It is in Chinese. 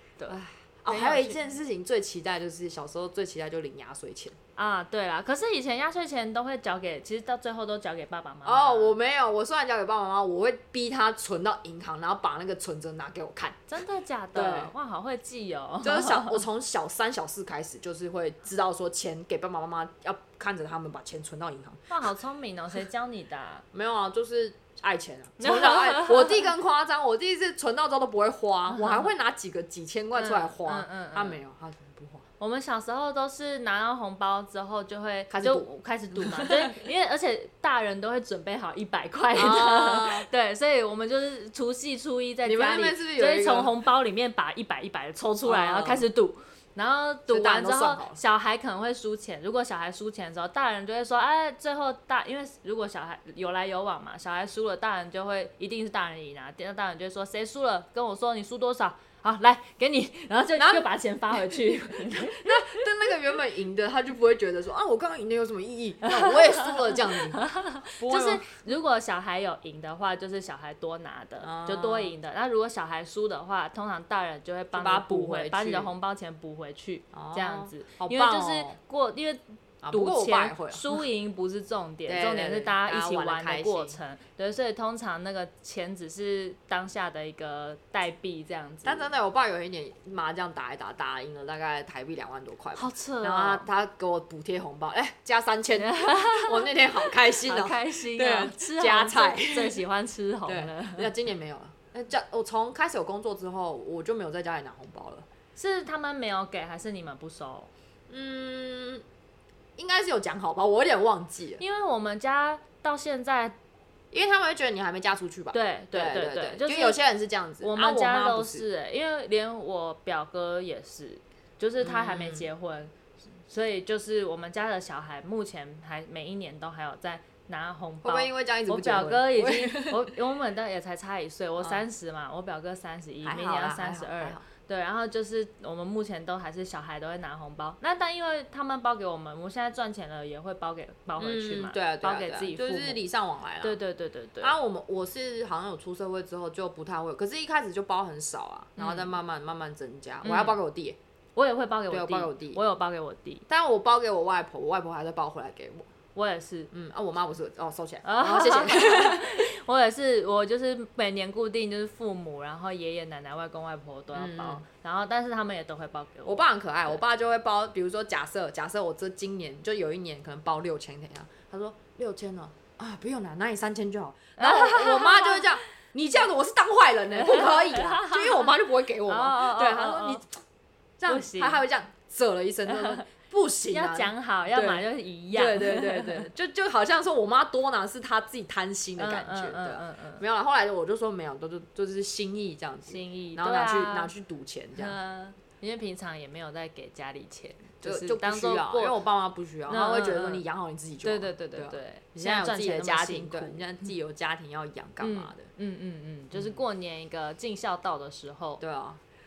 对唉，哦，很有还有一趣件事情最期待就是小时候最期待就领压岁钱。啊，对啦，可是以前压岁钱都会缴给，其实到最后都缴给爸爸妈妈。哦，我没有，我虽然交给爸爸妈妈，我会逼他存到银行，然后把那个存折拿给我 看。真的假的？对哇，好会记哦。就是小，我从小三、小四开始，就是会知道说钱给爸爸妈妈要看着他们把钱存到银行。哇，好聪明哦！谁教你的啊、没有啊，就是爱钱 啊，从小爱。我弟更夸张，我弟是存到之后都不会花，我还会拿几个几千块出来花。嗯嗯嗯嗯他没有，他不花。我们小时候都是拿到红包之后就会开始就赌开始赌嘛，对，因为而且大人都会准备好一百块的。啊对，所以我们就是除夕初一在你们家那里，边是不是有就一个会从红包里面把一百一百的抽出哦来，然后开始赌。然后所以赌大完人之都后算好了，小孩可能会输钱。如果小孩输钱的时候，大人就会说：“哎，最后大，因为如果小孩有来有往嘛，小孩输了，大人就会一定是大人赢啊。那大人就会说：谁输了跟我说你输多少，好来给你，然后就然后又把钱发 回去。但那个原本赢的，他就不会觉得说啊，我刚刚赢的有什么意义？那我也输了这样子，不会就吗是如果小孩有赢的话，就是小孩多拿的，啊就多赢的。那如果小孩输的话，通常大人就会帮就把你它补回，回把你的去红包钱补回去，这样子。好因为棒就是哦过，因为啊不过赌我爸也钱会啊输赢不是重点， 对重点对是对大家大一家起玩得玩的开过心程。对，所以通常那个钱只是当下的一个代币这样子。但真的，我爸有一年麻将打一打，打赢了大概台币两万多块吧。好扯然后他哦，他给我补贴红包，哎、加三 千，我那天好开心好哦、开心对啊啊！ 吃加红菜最最喜欢吃红了 对，，那今年没有了。那家我从开始有工作之后，我就没有在家里拿红包了。是他们没有给，还是你们不收？嗯，应该是有讲好吧，我有点忘记了，因为我们家到现在，因为他们会觉得你还没嫁出去吧？对对对对，就就是有些人是这样子，我啊们家妈不都是。是、欸因为连我表哥也是，就是他还没嗯结婚，所以就是我们家的小孩目前还每一年都还有在拿红会包。不会因为这样一直我不结婚表哥已我也 经，我我们的也才差一岁，我嗯三十嘛，我表哥三十一，还明好年要啦，三十还好二还。好对，然后就是我们目前都还是小孩都会拿红包，那但因为他们包给我们，我现在赚钱了也会包给包回去嘛，嗯、对啊，对啊包给对啊自己父就母。是礼尚往来啦。对对对对对。然后我们我是好像有出社会之后就不太会，可是一开始就包很少啊，然后再慢慢、慢慢增嗯加。我要包给我弟耶，我也会包给我对我弟，包给我弟有包给我弟，但我包给我外婆，我外婆还在包回来给我。我也是，嗯，啊，我妈不是哦，收 起来，啊好、谢谢。我也是，我就是每年固定就是父母，然后爷爷奶奶、外公外婆都要包，嗯然后但是他们也都会包给我我。爸很可爱，我爸就会包，比如说假设假设我这今年就有一年可能包六千怎样，他说六千哦，啊不用啦，拿你三千就好。然后我我妈就会 这样。你这样子我是当坏人呢、不可以啦！就因为我妈就不会给我哦哦嘛，哦对，哦她哦说你哦这样不，行她还会这样啧了一声，她说 不行、啊，要讲好，要么就是一样。对对 对对，就就好像说我妈多拿是她自己贪心的嗯，感觉嗯嗯对啊嗯嗯嗯，没有了，后来我就说没有，都就就是心意这样子，心意，然后拿去、对啊拿去赌钱这样，嗯，因为平常也没有在给家里钱，就是就不当需做要，因为过。我爸妈不需要，他嗯会觉得嗯说嗯你养好你自己就好。对对对对啊对，你现在有赚自己钱的那么家辛庭，苦对，你现在自己有家庭要养干嘛的？嗯嗯嗯，就是过年一个尽孝道的时候，对啊，